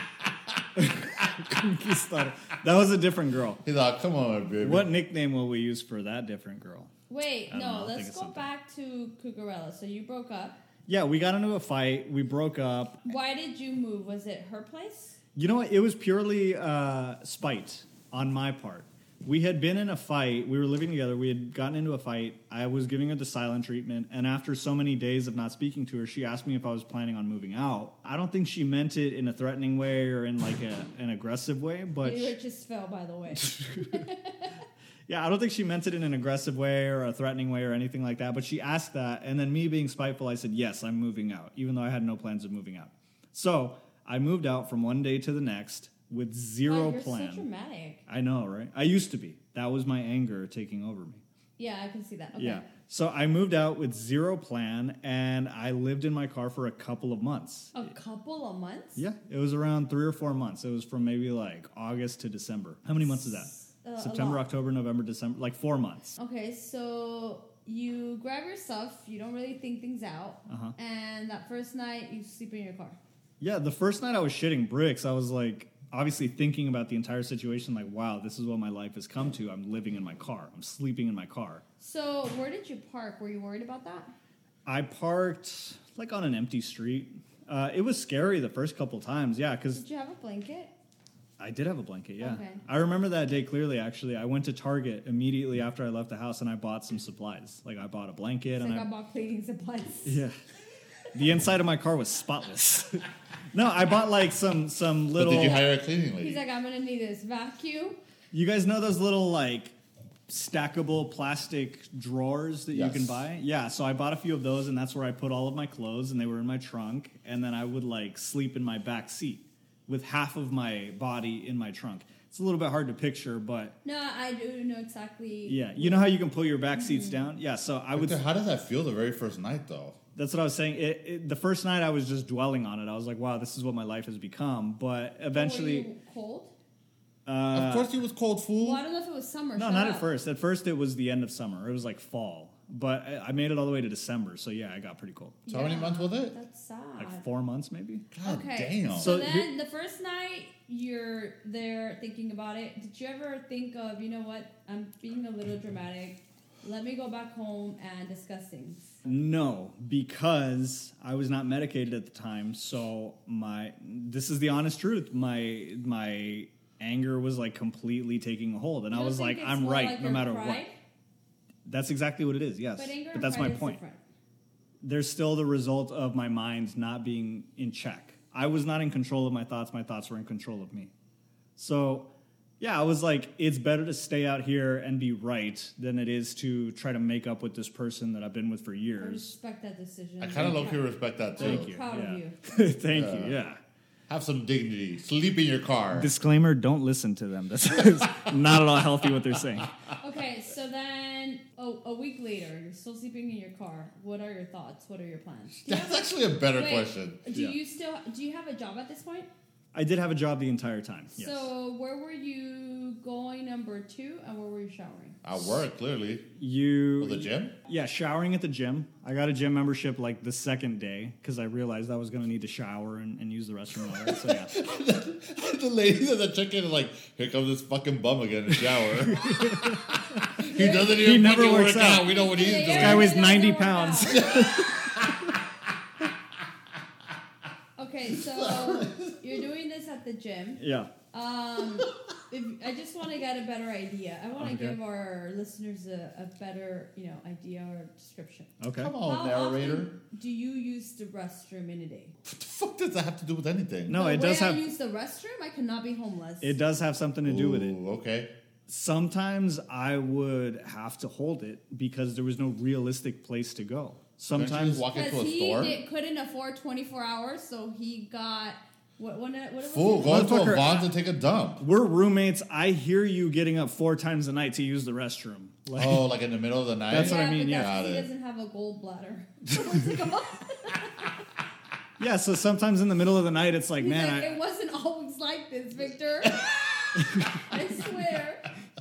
Conquistador. that was a different girl. He's like, come on, baby. What nickname will we use for that different girl? Wait, I don't know, no, I think let's it's go something. back to Cucurella. So you broke up. Yeah, we got into a fight. We broke up. Why did you move? Was it her place? You know what? It was purely uh, spite on my part. We had been in a fight. We were living together. We had gotten into a fight. I was giving her the silent treatment. And after so many days of not speaking to her, she asked me if I was planning on moving out. I don't think she meant it in a threatening way or in like a, an aggressive way, but You were just fell, by the way. yeah, I don't think she meant it in an aggressive way or a threatening way or anything like that. But she asked that, and then me being spiteful, I said, "Yes, I'm moving out," even though I had no plans of moving out. So I moved out from one day to the next with zero Wow, you're so plan. dramatic. I know, right? I used to be. That was my anger taking over me. Yeah, I can see that. Okay. Yeah. So I moved out with zero plan, and I lived in my car for a couple of months. A couple of months? Yeah, it was around three or four months. It was from maybe like August to December. How many months is that? Uh, a September, lot. Oh. October, November, December, like four months. Okay, so you grab your stuff, you don't really think things out, Uh-huh. and that first night you sleep in your car. Yeah, the first night I was shitting bricks, I was like obviously thinking about the entire situation like, wow, this is what my life has come to. I'm living in my car. I'm sleeping in my car. So where did you park? Were you worried about that? I parked like on an empty street. Uh, it was scary the first couple times, yeah, because Did you have a blanket? I did have a blanket, yeah. Okay. I remember that day clearly, actually. I went to Target immediately after I left the house and I bought some supplies. Like, I bought a blanket It's and like I I. bought cleaning supplies. Yeah. The inside of my car was spotless. no, I bought like some some But little. did you hire a cleaning lady? He's like, I'm gonna need this vacuum. You guys know those little like stackable plastic drawers that Yes. you can buy? Yeah, so I bought a few of those and that's where I put all of my clothes and they were in my trunk and then I would like sleep in my back seat with half of my body in my trunk. It's a little bit hard to picture, but No, I do know exactly. yeah, you know how you can pull your back seats Mm-hmm. down? Yeah, so I would Dude, How does that feel the very first night, though? that's what I was saying. It, it, the first night I was just dwelling on it. I was like, wow, this is what my life has become, but Were eventually you cold. uh of course, he was cold food. Well, I don't know if it was summer. No, shut not up. at first. At first, it was the end of summer. It was like fall, but I, I made it all the way to December. So yeah, I got pretty cold. So how many months was it? That's sad. Like four months, maybe. God damn. So So, then the first night you're there thinking about it, did you ever think of, you know what, I'm being a little dramatic. Let me go back home and discuss things. No, because I was not medicated at the time. So my this is the honest truth. My my anger was like completely taking a hold, and I You don't was think like, it's I'm more right, like no your matter what. pride? That's exactly what it is. Yes, But anger and that's pride my is point. different. there's still the result of my mind not being in check. I was not in control of my thoughts. My thoughts were in control of me. So, yeah, I was like, it's better to stay out here and be right than it is to try to make up with this person that I've been with for I years. respect that decision. I kind of low key respect that too. Thank I'm you. proud of yeah. you. Thank you. Yeah. Have some dignity. Sleep in your car. Disclaimer: Don't listen to them. That's not at all healthy what they're saying. Okay, so then oh, a week later, you're still sleeping in your car. What are your thoughts? What are your plans? Do you That's actually a better wait, question. Do Yeah. you still do you have a job at this point? I did have a job the entire time. Yes. So where were you going number two, and where were you showering? At work, clearly. you Well, Oh, the gym? Yeah, showering at the gym. I got a gym membership like the second day because I realized I was going to need to shower and, and use the restroom. and all that. So yeah, the ladies at the chicken are like, here comes this fucking bum again in the shower. he doesn't even He never fucking works work out. out. We know what he's Yeah, doing. yeah, guy yeah, weighs yeah, yeah, 90 yeah, yeah. pounds. okay, so you're doing this at the gym. yeah. Um, if, I just want to get a better idea. I want to Okay. give our listeners a, a better, you know, idea or description. Okay. Come on, How narrator. often do you use the restroom in a day? What the fuck does that have to do with anything? No, the it way does I have use the restroom. I cannot be homeless. it does have something to do with it. Ooh, Okay. Sometimes I would have to hold it because there was no realistic place to go. Couldn't you Sometimes just walk into because a he store. did, couldn't afford 24 hours, so he got what? What? what was Fool, it? go into a Motherfucker, Vons and take a dump. we're roommates. I hear you getting up four times a night to use the restroom. Like, Oh, like in the middle of the night. That's what I Yeah, mean, but yeah. that's 'cause Got he it. doesn't have a gallbladder. What's it called? Oh. yeah. So sometimes in the middle of the night, it's like, He's man, like, I, it wasn't always like this, Victor. I swear.